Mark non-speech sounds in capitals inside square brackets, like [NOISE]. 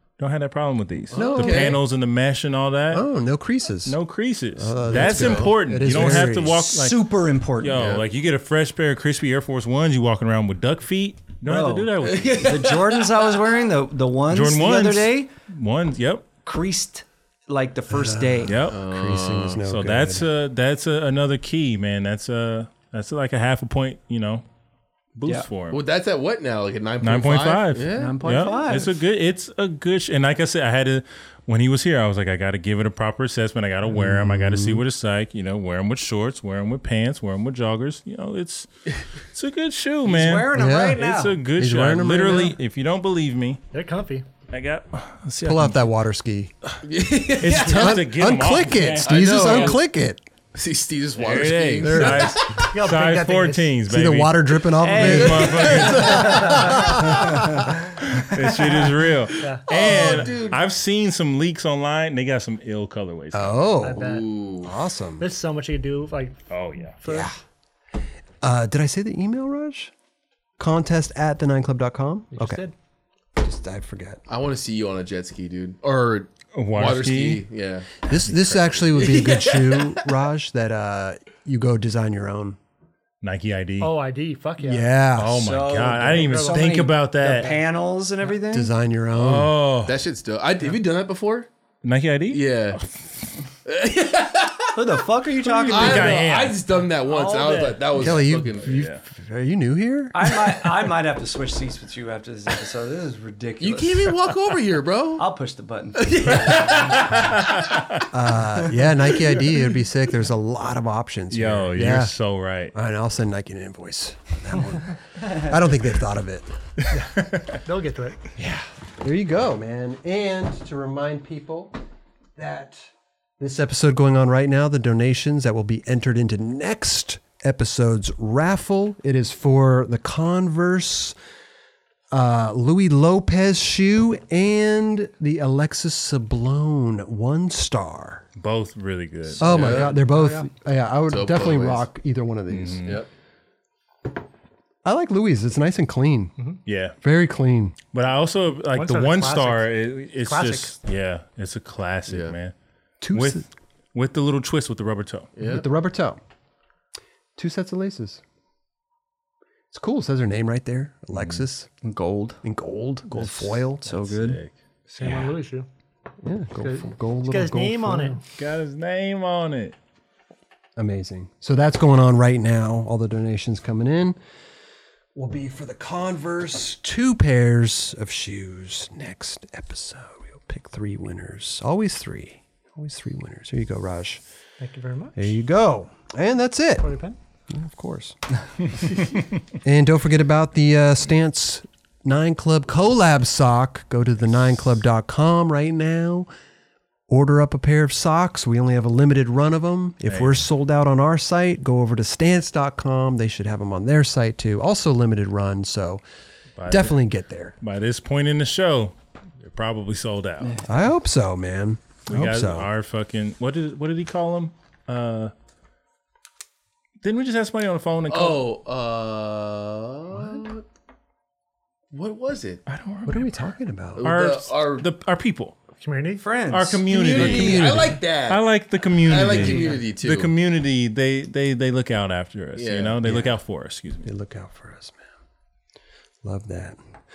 Don't have that problem with these. No, the okay. panels and the mesh and all that. Oh, no creases. No creases. Oh, that's that's good. important. That is you don't have very to walk like super important. Yo, like you get a fresh pair of crispy Air Force Ones, you walking around with duck feet. You don't have to do that with [LAUGHS] these. the Jordans I was wearing, the the ones Jordan the ones other day, ones. Yep, creased like the first day. Yep. Creasing is no so good. that's a that's a, another key, man. That's a that's like a half a point, you know, boost Yeah. for him. Well, that's at what now? Like at nine Nine point five. Yeah. Yeah. It's a good. It's a good. Sh- and like I said, I had to when he was here. I was like, I got to give it a proper assessment. I got to wear him. I got to see what it's like. You know, wear him with shorts, wear him with pants, wear him with joggers. You know, it's it's a good shoe, man. wearing 'em Yeah. right now. It's a good He's shoe. wearing 'em right Literally, now. if you don't believe me, They're comfy. I got. Let's see, I Pull can- out that water ski. It's tough to get 'em off, Unclick it, man. Steve. Just I know. unclick it. See Steve's There water it skiing. is. Size, Yo, size big that thing 14s, is. baby. See the [LAUGHS] water dripping off Hey, of [LAUGHS] it. motherfucker. this shit is real. And dude. I've seen some leaks online. They got some ill colorways. I Oh, bet. awesome. There's so much you can do. Like, oh yeah. for, Uh, did I say the email, Raj? Contest at the nineclub.com? you just Okay. did. Just, I forget. I want to see you on a jet ski, dude, or A water, water ski. ski? Yeah. This this actually would be a good shoe, [LAUGHS] Raj, that uh, you go design your own. Nike ID. Oh, Oh, ID. Fuck yeah. Yeah. my So god. I didn't even So think many- about The that. panels and everything. Design your own. Oh, That shit's dope. I, have you done that before? Nike ID? Yeah. Who the fuck are you talking I, think don't I know. am? I just done that once. and I was All like, that was Kelly, you, fucking. you are you new here? I might, I might have to switch seats with you after this episode. This is ridiculous. you can't even walk over here, bro. I'll push the button. Uh, yeah, Nike ID. It'd be sick. There's a lot of options. Yo, here. you're yeah. so right. All right, I'll send Nike an invoice. on That one. I don't think they've thought of it. They'll get to it. There you go, man. And to remind people that this episode going on right now, the donations that will be entered into next episode's raffle, it is for the Converse uh, Louis Lopez shoe and the Alexis Sablone one star. Both really good. Oh my god, they're both. Mm-hmm. yeah. I would Dope definitely colorways. rock either one of these. [LAUGHS] Yep. I like Louis. It's nice and clean, yeah. very clean. But I also like the One star is one classic. star. It, it's Classic. just yeah, it's a classic, Yeah. man. Two With s- with the little twist with the rubber toe. Yeah. with the rubber toe. Two sets of laces. It's cool. It says her name right there, Alexis, Gold. in gold, gold foil. So good. Same on Louis shoe. Yeah, gold, It's fo- got- gold It's little got his gold name on it. foil. Got his name on it. Amazing. So that's going on right now. All the donations coming in will be for the Converse two pairs of shoes. Next episode, we'll pick three winners. Always three. Always three winners. Here you go, Raj. Thank you very much. There you go. And that's it. Put it pen. Of [LAUGHS] course. and don't forget about the uh, Stance 9 Club collab sock. Go to the 9club.com right now. Order up a pair of socks. We only have a limited run of them. If we're sold out on our site, go over to stance.com. They should have them on their site too. Also limited run, so definitely get there. By this point in the show, they're probably sold out. I hope so, man. I We hope got so. our fucking what did what did he call him? Uh, didn't we just have somebody on the phone and call? Oh, uh, what? was it? I don't what are remember. we talking about? Our The- our- our, the, our people, Community. Friends. our community. I like that. I like the community. I like community, too. The community they they they look out after us. Yeah. You know they look out for us. Excuse me. They look out for us, man. Love that.